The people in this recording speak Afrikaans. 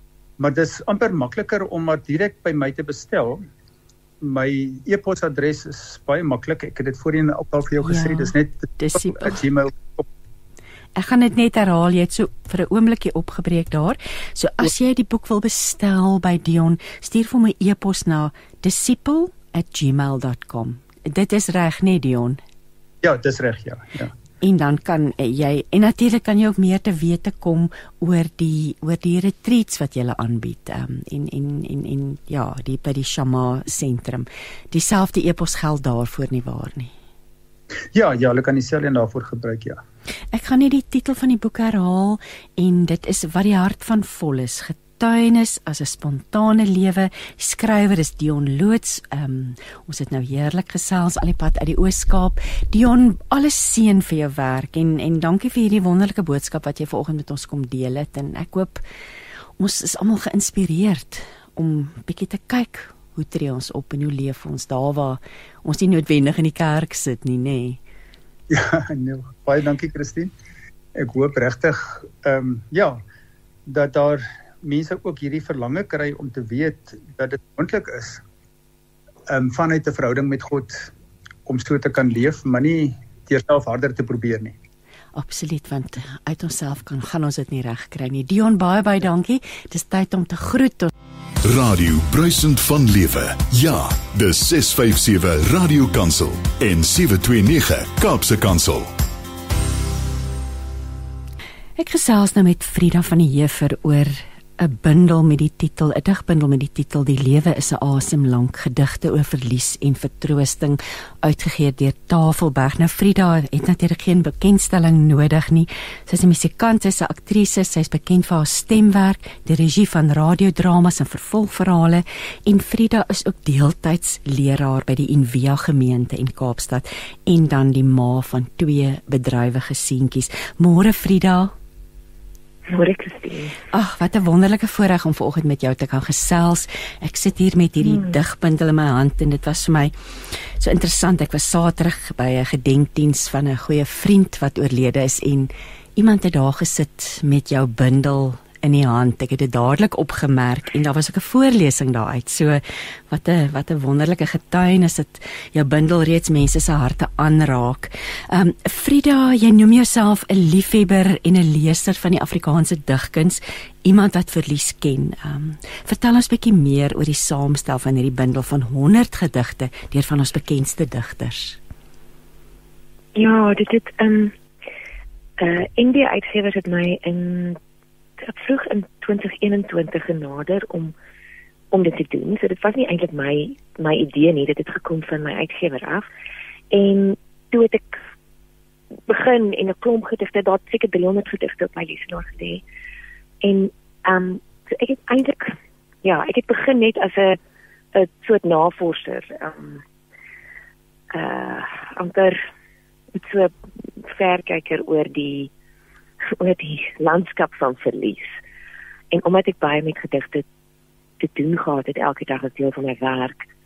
maar dis amper makliker om maar direk by my te bestel my e-posadres is baie maklik. Ek het dit voorheen ook al vir jou gesê. Ja, dis net @gmail. Ek gaan dit net herhaal. Jy het so vir 'n oombliekie opgebreek daar. So as jy die boek wil bestel by Dion, stuur vir my e-pos na disciple@gmail.com. Dit is reg, nee Dion. Ja, dis reg, ja. Ja en dan kan eh, jy en natuurlik kan jy ook meer te wete kom oor die oor die retreats wat jy aanbied um, en en en en ja die by die Shama sentrum dieselfde epos geld daarvoor nie waar nie. Ja ja hulle kan dieselfde en daarvoor gebruik ja. Ek gaan net die titel van die boek herhaal en dit is wat die hart van vol is getuienis as 'n spontane lewe. Skrywer is Dion Loots. Ehm um, ons het nou heerlik gesels al die pad uit die Oos-Kaap. Dion, alles seën vir jou werk en en dankie vir hierdie wonderlike boodskap wat jy vanoggend met ons kom deel het en ek hoop ons is almal geïnspireerd om bietjie te kyk hoe tree ons op en hoe leef ons daar waar ons nie noodwendig in die kerk sit nie, nê. Nee. Ja, nee, baie dankie Christine. Ek hoop regtig ehm um, ja dat daar mense ook hierdie verlange kry om te weet dat dit moontlik is um vanuit 'n verhouding met God om so te kan leef, maar nie deur self harder te probeer nie. Absoluut want uit onsself kan gaan ons dit nie reg kry nie. Dion baie baie dankie. Dis tyd om te groet. Radio Bruisend van Lewe. Ja, dis 657 Radio Kansel en 729 Kaapse Kansel. Ek gesels nou met Frida van die Heever oor 'n bundel met die titel 'n digbundel met die titel Die lewe is 'n asemlank gedigte oor verlies en vertroosting uitgegee deur Tafelberg. Nou Frida het natuurlik geen bekendstelling nodig nie. Sy is 'n musikant, sy is 'n aktrise, sy is bekend vir haar stemwerk, die regie van radiodramas en vervolgverhale en Frida is ook deeltyds leraar by die Envia gemeente in Kaapstad en dan die ma van twee bedrywige seentjies. Môre Frida Môre Christine. Ag, wat 'n wonderlike voorreg om vanoggend met jou te kan gesels. Ek sit hier met hierdie hmm. digbundel in my hand en dit was vir my so interessant. Ek was Saterdag by 'n gedenkdiens van 'n goeie vriend wat oorlede is en iemand het daar gesit met jou bundel in die hand. Ek het dit dadelik opgemerk en daar was ook 'n voorlesing daaruit. So wat 'n wat 'n wonderlike getuienis dat jou bundel reeds mense se harte aanraak. Ehm um, Frida, jy noem jouself 'n liefhebber en 'n leser van die Afrikaanse digkuns, iemand wat verlies ken. Ehm um, vertel ons 'n bietjie meer oor die saamstel van hierdie bundel van 100 gedigte deur van ons bekendste digters. Ja, dit het ehm um, uh India uitgewers het my in ek vroeg in 2021 genader om om dit te doen. So dit was nie eintlik my my idee nie, dit het gekom van my uitgewer af. En toe het ek begin en 'n klomp gedigte, daar seker 300 gedigte op my lesenaar gelê. En ehm um, so ek het eintlik ja, ek het begin net as 'n 'n soort navorser. Ehm um, uh amper met so verkyker oor die oor die landskap van verlies. En omdat ek baie met gedigte te doen gehad het elke dag as deel van my werk